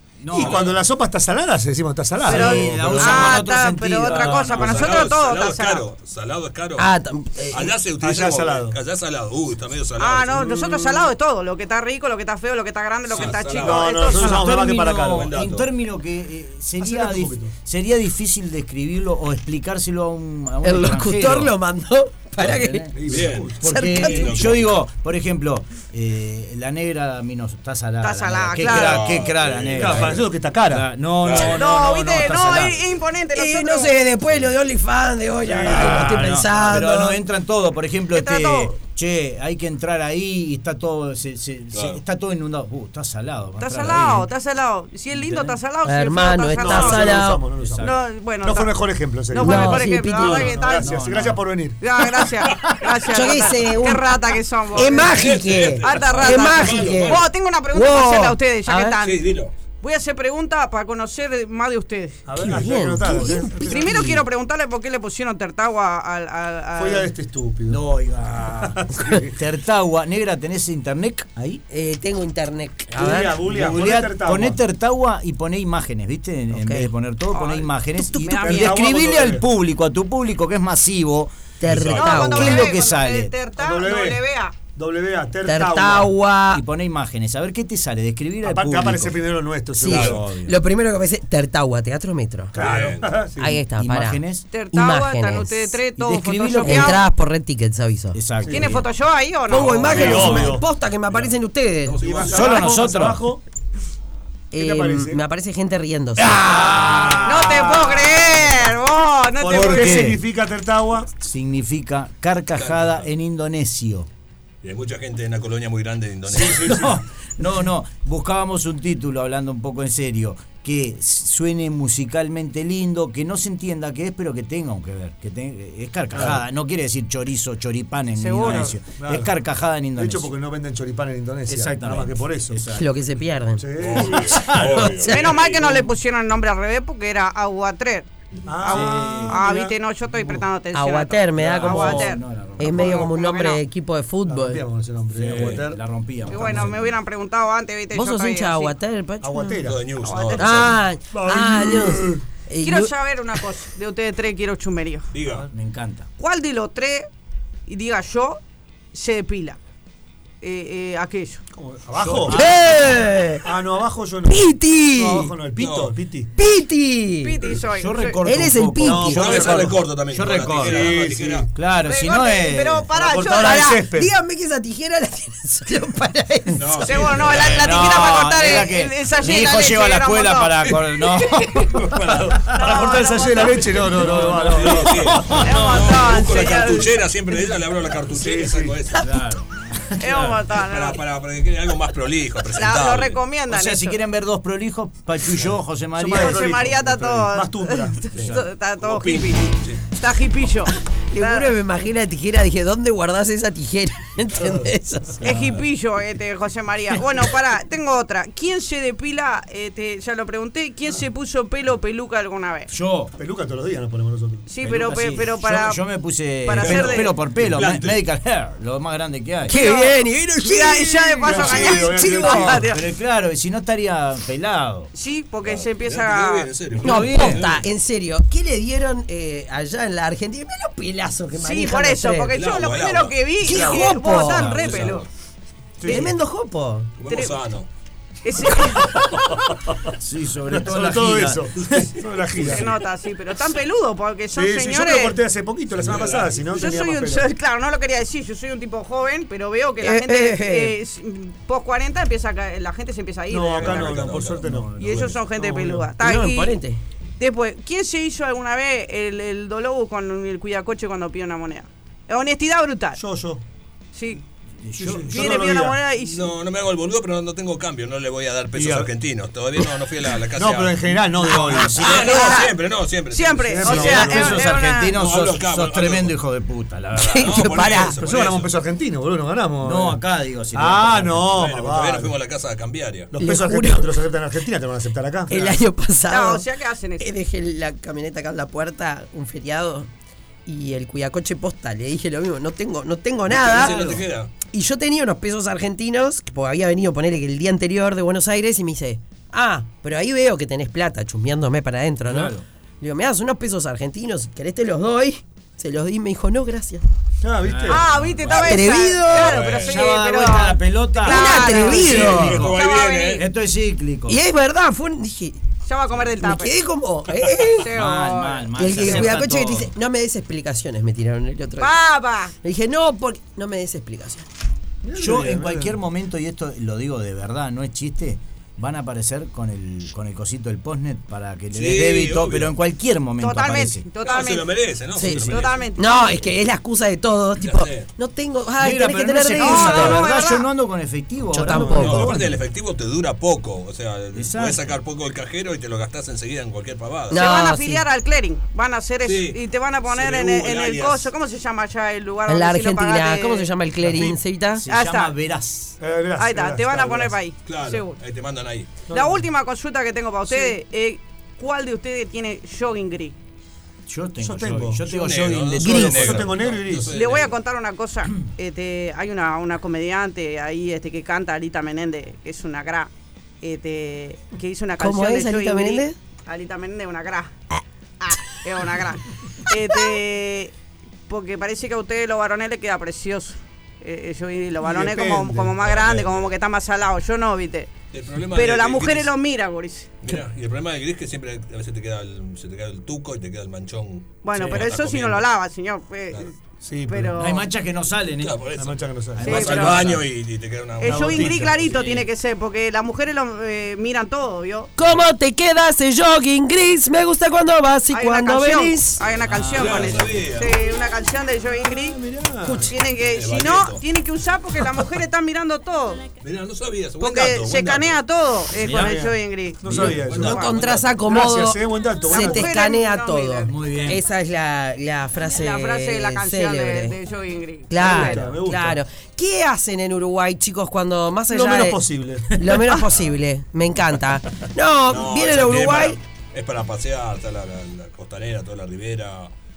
No, y cuando la sopa está salada, se decimos está salada. Pero- Sí, la pero- usan ah, con otro ta, sentido. pero otra No, cosa, no, para no, nosotros salado, todo salado está es salado. caro. Salado es caro. Ah, tam- eh, allá se utiliza allá es como- salado. Allá es salado. Uy, está medio salado. Ah, no, Sí. nosotros salado es todo, lo que está rico, lo que está feo, lo que está grande, lo Sí, que está salado. chico, No, es no, todo nosotros salado. somos más que para acá. Término- buen dato. un término que eh, sería, Acercate un dif- poquito. sería difícil describirlo o explicárselo a un, a un El extranjero. locutor lo mandó para que... Y Bien. Porque Acercate. yo digo, por ejemplo, eh, la negra a mí no está salada. Está salada, la negra. claro. Qué cra, qué cra la negra. eh. Claro, para nosotros que está cara. No, no, no, No, no, no, viste, está no, eh, salada. es, es imponente. Y nosotros- no sé, después lo de OnlyFans de hoy, ay, lo Ah, estoy no, pensando. pero no entran todo, por ejemplo, Entra este, todo. Che, hay que entrar ahí y está todo, se- se- se- Claro. está todo inundado. Uh, está salado. para Está entrar salado, ahí. está salado. Si es lindo, está salado. Si es feo, Hermano, está está salado. salado. No, lo usamos, no lo usamos. No, bueno, No fue está- mejor ejemplo, en serio. No fue No, mejor sí, ejemplo. Piti, la verdad no, que no, tal- Gracias, no, gracias no. por venir. Ah, gracias, gracias. Yo qué rata. sé, Qué un- rata que son vos. Es mágique. Alta rata. Es mágique. Vos, tengo una pregunta para Wow. hacerle a ustedes, ya A que ver. están. Sí, dilo. Voy a hacer preguntas para conocer más de ustedes. A Qué ver, hay que bien, anotar, qué ¿eh? bien, Piti. Primero quiero preguntarle por qué le pusieron Tertagua al. al- al- Fue ya este estúpido. No, oiga. eh. Tertagua, negra, ¿tenés internet ahí? Eh, tengo internet. Ah, A ver, Julia, Julia, Googleá- poné Tertagua. poné Tertagua y poné imágenes, ¿viste? En, en Ok. vez de poner todo, poné Ay, imágenes. tuc, y, tuc, y tuc. describile Tertagua al con W. público, a tu público que es masivo. No, Tertagua. cuando ¿Qué es ve, lo que cuando- sale? eh, Terta, Con W. WA. WA, Tertagua. Tertagua. Ah. Y poné imágenes. A ver qué te sale. Describir al Aparte va público. a aparecer primero el nuestro, Sí, seguro. obvio. lo primero que pensé, Tertagua, Teatro Metro. Claro. Sí. Ahí está, pará. Imágenes. Tertagua, están Imágenes. ustedes tres, Y todos describí lo que- photoshopeados. Entradas por Red Tickets, aviso. Exacto. ¿Tiene Bien. Photoshop ahí o no? Pongo imágenes obvio. me- posta que me aparecen ustedes. Y más Solo abajo, más nosotros. abajo. te Eh, aparece? me aparece gente riéndose. No te puedo creer, vos. No te ¿Por, ¿Por qué? qué? significa Tertagua? Significa carcajada en indonesio. Y hay mucha gente en una colonia muy grande de Indonesia. No, no, no. Buscábamos un título, hablando un poco en serio, que suene musicalmente lindo, que no se entienda qué es, pero que tenga un que ver. Que te- es carcajada. No quiere decir chorizo, choripán en Seguro. Indonesia. Claro. Es carcajada en De Indonesia. hecho, porque no venden choripán en Indonesia. Exactamente. Nada más que por eso. Es Exacto. lo que se pierden. Sí. Obvio. sea, Menos mal que no le pusieron el nombre al revés porque era Aguatrer. Ah, Ah, mira. viste, no, yo estoy prestando atención. a Aguater, me da todo. como. Aguater. No, no, no. Es medio como un Como que nombre no. de equipo de La fútbol. rompíamos ese nombre. ¿eh? Sí, Aguater. la rompíamos. Y bueno, me hubieran preguntado antes, viste. ¿Vos yo sos estoy hincha de así. Aguater, Pacho? Aguatera. Todo de news, no, no sabe. Ah, ah, Dios. Eh, Quiero Lu- saber una cosa. De ustedes tres quiero chumerío. Diga. Me encanta. ¿Cuál de los tres, y diga yo, se depila? Eh, eh, aquello. ¿Cómo? ¿Abajo? ¡Eh! Ah, no, abajo yo no. ¡Piti! No, abajo no, el pito, No. el piti. ¡Piti! Piti soy. Yo soy- recorto. Él es el un poco. Piti. No, Yo yo recorto. recorto también. Yo con la recorto. tijera, con la Sí, tijera. sí. Claro, Pero si igual no te- es. Eh, pero pará, la yo. cortadora de pará. césped. Dígame que esa tijera la tiene solo para eso. No, sí. Seguro no, la, la tijera para cortar era el, que el, el sachet Mi de la hijo leche, lleva a la era un escuela montón. para. cor- No. Para cortar el sallé de la leche, no, no, no. no, no, Sí, sí. Es un No, busco montón, la señor. cartuchera, siempre de ella le abro la cartuchera y saco esa. Claro. Es un montón, no, Para, no. para, para que quede algo más prolijo, La- Lo presentable. recomiendan. O sea, si eso. quieren ver dos prolijos, Pachuyo, José María. Yo José prolijo, María está más todo. tumbra. Está todo Como pin. hippie. Sí. Está hippillo. Te juro, me imagino la tijera. Dije, ¿dónde guardás esa tijera? ¿Entendés? O sea, Es hipillo este José María. Bueno, pará, tengo otra. ¿Quién se depila? Este, ya lo pregunté. ¿Quién se puso pelo o peluca alguna vez? Yo. Peluca todos los días nos ponemos nosotros. Sí, pero, Peluca, pe- sí. pero Yo- para. Yo, me puse para pelo, hacer de- pelo por pelo, me- Implante. medical hair, lo más grande que hay. ¡Qué bien! Y vino- Ya- ya de paso Sí, gané. sí, Sí, va. Pero claro, y si no estaría pelado. Sí, porque Mirá, se empieza. te quedó bien, en serio. No, Muy bien. posta, en serio. ¿Qué le dieron eh, allá en la Argentina? Mirá los pelazos que Sí, manejan por los eso, tres. porque El yo agua, lo el primero agua. que vi. ¡Qué dije, jopo! vos están re Vamos, pelo. Tremendo jopo. Comemos sano. Ese- Sí, sobre todo Sobre la todo gira. eso. Sobre la gira. se nota, sí, pero tan peludo porque son Sí, sí, yo me señores. lo corté hace poquito, la semana pasada, si no Yo tenía soy más un, pelo. yo- claro, no lo quería decir, yo soy un tipo joven, pero veo que la Eh, gente eh, eh. eh, s- post 40 empieza a ca- la gente se empieza a ir. No, de acá verdad. no, no, por suerte no. Y ellos son gente No, peluda. no. Está, No, y ponente. Después, ¿quién se hizo alguna vez el, el dolobus con el cuidacoche cuando pide una moneda? Honestidad brutal. Yo, yo. sí. Yo, yo Viene, no lo pide una vi. moneda y. No, no me hago el boludo, pero no tengo cambio. No le voy a dar pesos Y a- argentinos. Todavía no, no fui a la, la casa. No, pero en general no de hoy. sí. Ah, no, Ah. siempre, no, siempre. Siempre. Sí, O sí, sea, sí, es- esos es esos una- argentinos No, hablo sos, acá, sos hablo- tremendo hablo- hijo de puta, la verdad. Sí, por pará. eso, Pero por yo ganamos eso. peso argentino, boludo, no ganamos. No, eh. acá digo. Si Ah, no, Bueno, pero mamá. todavía no fuimos a la casa cambiaria. Los Le pesos juro. argentinos te los aceptan en Argentina, te van a aceptar acá. El año pasado. No, o sea, ¿qué hacen eso? eh, Dejé la camioneta acá en la puerta, un feriado, y el cuidacoche posta. Le dije lo mismo, no tengo, no tengo nada. Ese no te queda. Y yo tenía unos pesos argentinos, que porque había venido ponerle que el día anterior de Buenos Aires, y me dice, ah, pero ahí veo que tenés plata chumbeándome para adentro, ¿no? Claro. Le digo, me das unos pesos argentinos, si querés te los doy. Se los di y me dijo, no, gracias. Ah, ¿viste? Ah, viste, estaba esa. Atrevido. Claro, pero Bueno, sí, Ya va de pero. vuelta la pelota. Claro. Un atrevido. Sí, dijo. Ahí Ya va a viene, eh, venir. Esto es cíclico. Y es verdad, fue un- dije, Ya va a comer del me tupper. quedé como, ¿eh? Sí, Mal, oh. mal, mal. Y el se que el acepta cuidacoche que te todo. dice, no me des explicaciones, me tiraron el otro día. Papa. Le dije, no, porque no me des explicación. Yo en cualquier momento, y esto lo digo de verdad, no es chiste, van a aparecer con el con el cosito del postnet para que le Sí, des débito, obvio. pero en cualquier momento Totalmente, aparece. No, se totalmente. lo merece, ¿no? Sí, Se lo sí. merece. Totalmente. No, es que es la excusa de todos. Tipo, sé. no tengo. Ay, tenés que Negra, pero no tener es de excusa, la No, no, verdad, es yo verdad. no ando con efectivo. Yo ahora no. tampoco. No, aparte el efectivo te dura poco. O sea, Exacto. puedes sacar poco del cajero y te lo gastás enseguida en cualquier pavada. Se No, van a sí. afiliar al clearing, van a hacer eso Sí. y te van a poner CBU, en el, en el el alias. coso, ¿cómo se llama allá el lugar En la donde si lo Argentina, pagaste? ¿cómo se llama el clearing, Cevita? Se Ah, llama está. Verás. Eh, verás, Ahí está, verás, te van a claro, poner verás. para ahí. Claro, seguro. ahí te mandan ahí. La última consulta que tengo para ustedes, eh, ¿cuál de ustedes tiene jogging gris? Yo tengo, Yo tengo. jogging, yo tengo negro, jogging de ¿no? todo. Gris. negro. Yo tengo negro y gris. Yo soy Le voy a negro. contar una cosa. Este, hay una, una comediante ahí este, que canta Alita Menéndez, que es una gra. Este, que hizo una ¿Cómo canción es de Alita Joy Gris. Menéndez? Alita Menéndez es una gra. Ah, es una gra. Este, porque parece que a ustedes los varones les queda precioso. Eh, yo los varones como, depende. como más grandes, Depende. como que está más salado. Yo no, viste. El problema Pero del- las del mujeres gris- lo miran, Boris. Mirá, y el problema del gris es que siempre a veces te queda el, se te queda el tuco y te queda el manchón. Bueno, Sí. pero Estás eso sí no comiendo. lo lava, señor. pues, Claro. Sí, pero. Pero. Hay manchas que no salen, ¿eh? Claro, por La eso. mancha que no sale. Sí, Vas al pero- Eh, baño y, y te queda una. El una jogging gotita. gris clarito Sí. tiene que ser, porque las mujeres lo eh, miran todo, ¿vio? ¿Cómo te queda ese jogging gris? Me gusta cuando vas y hay cuando una canción, venís. hay una canción Ah, con claro, eso. sabía. Sí, una canción de jogging Ah, gris. Tienen que, Eh, si Baglietto. no, tienen que usar porque las mujeres están mirando todo. Mirá, no sabías. Porque se canea todo eh, Mirá. con el jogging gris. No sabía eso. No No Bueno, encontrás bueno. acomodo. Gracias, eh, buen dato, buen se dato. te Mujeres escanea no todo. miran. Muy bien. Esa es la, la frase. La frase de la canción de, célebre. de jogging gris. Claro, Me gusta, me gusta. claro. ¿Qué hacen en Uruguay, chicos, cuando más allá Lo menos de- posible. Lo menos posible, me encanta. No, vienen a es Uruguay. para- es para pasear, está la, la- la costanera, toda la ribera.